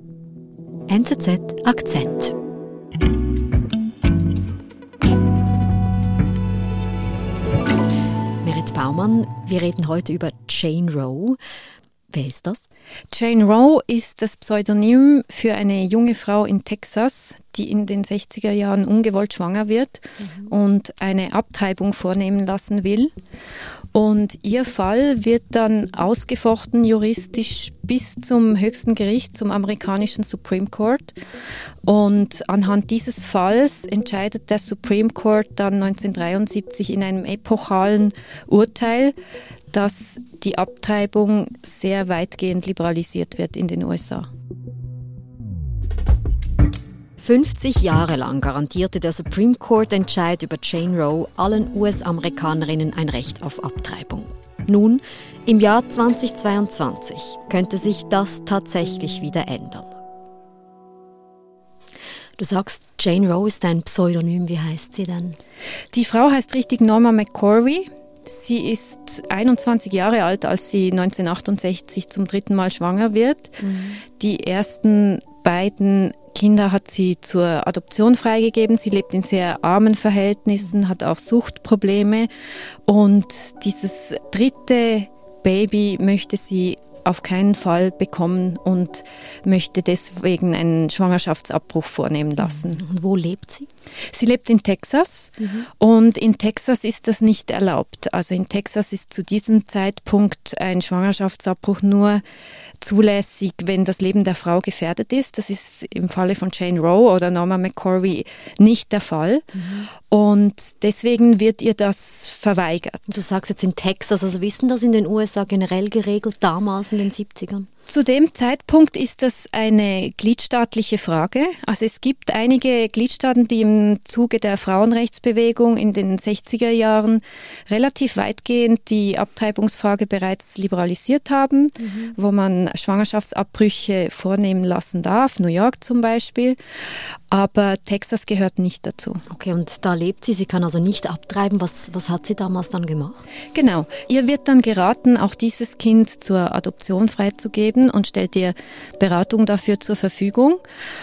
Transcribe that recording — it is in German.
NZZ Akzent. Merit Baumann, wir reden heute über Jane Roe. Wer ist das? Jane Roe ist das Pseudonym für eine junge Frau in Texas, die in den 60er Jahren ungewollt schwanger wird mhm. und eine Abtreibung vornehmen lassen will. Und ihr Fall wird dann ausgefochten juristisch bis zum höchsten Gericht, zum amerikanischen Supreme Court. Und anhand dieses Falls entscheidet der Supreme Court dann 1973 in einem epochalen Urteil, dass die Abtreibung sehr weitgehend liberalisiert wird in den USA. 50 Jahre lang garantierte der Supreme Court Entscheid über Jane Roe allen US-Amerikanerinnen ein Recht auf Abtreibung. Nun, im Jahr 2022, könnte sich das tatsächlich wieder ändern. Du sagst, Jane Roe ist ein Pseudonym. Wie heißt sie denn? Die Frau heißt richtig Norma McCorvey. Sie ist 21 Jahre alt, als sie 1968 zum dritten Mal schwanger wird. Mhm. Die ersten beiden Kinder hat sie zur Adoption freigegeben. Sie lebt in sehr armen Verhältnissen, hat auch Suchtprobleme. Und dieses dritte Baby möchte sie auf keinen Fall bekommen und möchte deswegen einen Schwangerschaftsabbruch vornehmen lassen. Und wo lebt sie? Sie lebt in Texas mhm. und in Texas ist das nicht erlaubt. Also in Texas ist zu diesem Zeitpunkt ein Schwangerschaftsabbruch nur zulässig, wenn das Leben der Frau gefährdet ist. Das ist im Falle von Jane Roe oder Norma McCorvey nicht der Fall. Mhm. Und deswegen wird ihr das verweigert. Du sagst jetzt in Texas, also wissen das in den USA generell geregelt, damals in den 70ern? Zu dem Zeitpunkt ist das eine gliedstaatliche Frage. Also es gibt einige Gliedstaaten, die im Zuge der Frauenrechtsbewegung in den 60er Jahren relativ weitgehend die Abtreibungsfrage bereits liberalisiert haben, mhm. wo man Schwangerschaftsabbrüche vornehmen lassen darf, New York zum Beispiel. Aber Texas gehört nicht dazu. Okay, und da lebt sie, sie kann also nicht abtreiben. Was, was hat sie damals dann gemacht? Genau, ihr wird dann geraten, auch dieses Kind zur Adoption freizugeben geben und stellt dir Beratung dafür zur Verfügung.